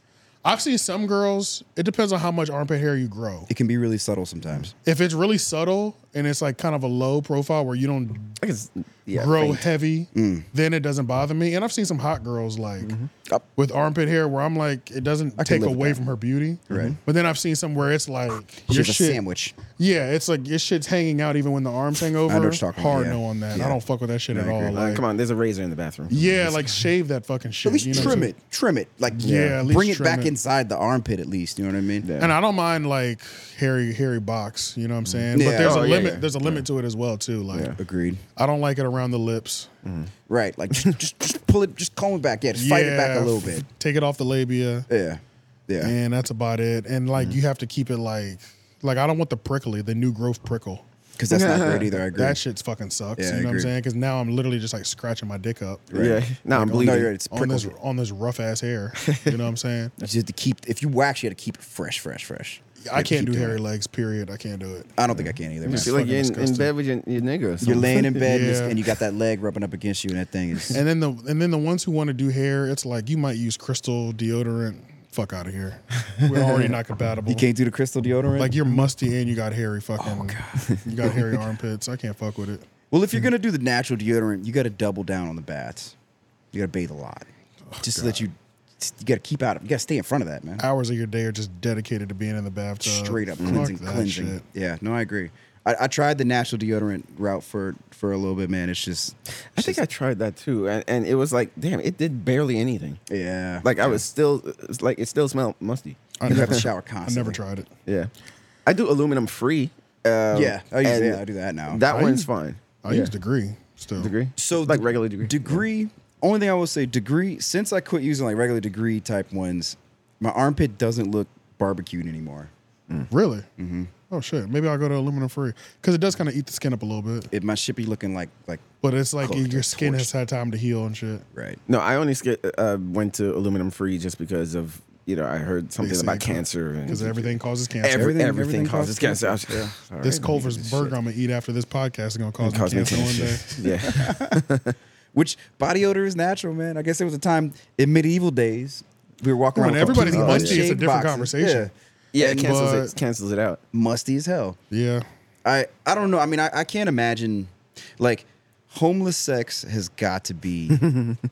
I've seen some girls. It depends on how much armpit hair you grow. It can be really subtle sometimes. If it's really subtle and it's like kind of a low profile where you don't Like it's yeah, grow heavy, Mm. then it doesn't bother me. And I've seen some hot girls like with armpit hair where I'm like, it doesn't Mm-hmm. I can take live with away that. from her beauty. Mm-hmm. Right. But then I've seen some where it's like She's your a shit- sandwich. Yeah, it's like your shit's hanging out even when the arms hang over. what you're talking about, Hard yeah. no on that. Yeah. I don't fuck with that shit No, I at all. agree. Like, Come on, there's a razor in the bathroom. Yeah, like shave that fucking shit. At least you know what I'm trim saying? it. Trim it. Like Yeah, at least bring it trim back it. inside the armpit at least. You know what I mean? And I don't mind like hairy, hairy box. You know what I'm saying? Yeah. But there's Oh, a yeah, limit. yeah. There's a limit to it as well too. Like agreed. I don't like it around the lips. Right. Like just, just just pull it, just comb it back. Yeah, just fight it back Yeah, a little bit. Take it off the labia. Yeah. Yeah. Mm-hmm. And that's about it. And like you have to keep it like like I don't want the prickly, the new growth prickle. 'Cause that's not great either, I agree. That shit's fucking sucks. Yeah, you know I what I'm agree. saying? Because now I'm literally just like scratching my dick up. Right. Yeah. Now I'm on- bleeding. No, you're right, it's on this prickled. on this rough ass hair. You know what I'm saying? You just have to keep if you wax, you have to keep it fresh, fresh, fresh. You I have to can't do keep doing hairy it. legs. Period. I can't do it. I don't think I can either. You man. feel like you're in, in bed with your, your nigga. Or You're something. laying in bed and it's- Yeah. and you got that leg rubbing up against you, and that thing is. And then the and then the ones who want to do hair, it's like you might use crystal deodorant. Fuck out of here. We're already not compatible. You can't Oh, do the crystal deodorant. Like you're musty and you got hairy fucking. You got hairy armpits. I can't fuck with it. Well, if you're mm-hmm. gonna do the natural deodorant, you got to double down on the baths. You got to bathe a lot, Oh, just so that you you got to keep out of. You got to stay in front of that, man. Hours of your day are just dedicated to being in the bathtub. Straight up Fuck cleansing, that cleansing. shit. Yeah, no, I agree. I, I tried the natural deodorant route for for a little bit, man. It's just I think I tried that too, and, and it was like, damn, it did barely anything. yeah. Like I was still, it's like it still smelled musty. I You have never- to shower I never constantly. tried it. Yeah, I do aluminum free. Um, Yeah, I use- and yeah, I do that now. That I one's use- fine. I Yeah. use degree still. degree. So like regular degree. Degree. Only thing I will say, degree. Since I quit using like regular degree type ones, my armpit doesn't look barbecued anymore. Really? Mm-hmm. Oh shit. Maybe I'll go to aluminum free because it does kind of eat the skin up a little bit. It might should be looking like like But it's like Cooked your or skin torched. has had time to heal and shit. right. No, I only sk- uh, went to aluminum free just because of you know I heard something say about it cause- cancer and Because everything causes cancer. Every- everything, Everything- everything causes causes cancer. I was- yeah, all this right, let me Culver's get this burger shit. I'm gonna eat after this podcast is gonna cause me Cause me cancer one day. cancer. Yeah. Which body odor is natural, man. I guess there was a time in medieval days we were walking Come around. on, with everybody's completely musty. It's a unshaved different boxes. conversation. Yeah, it And- cancels it but- cancels it out. Yeah, musty as hell. Yeah. I I don't know. I mean, I, I can't imagine like homeless sex has got to be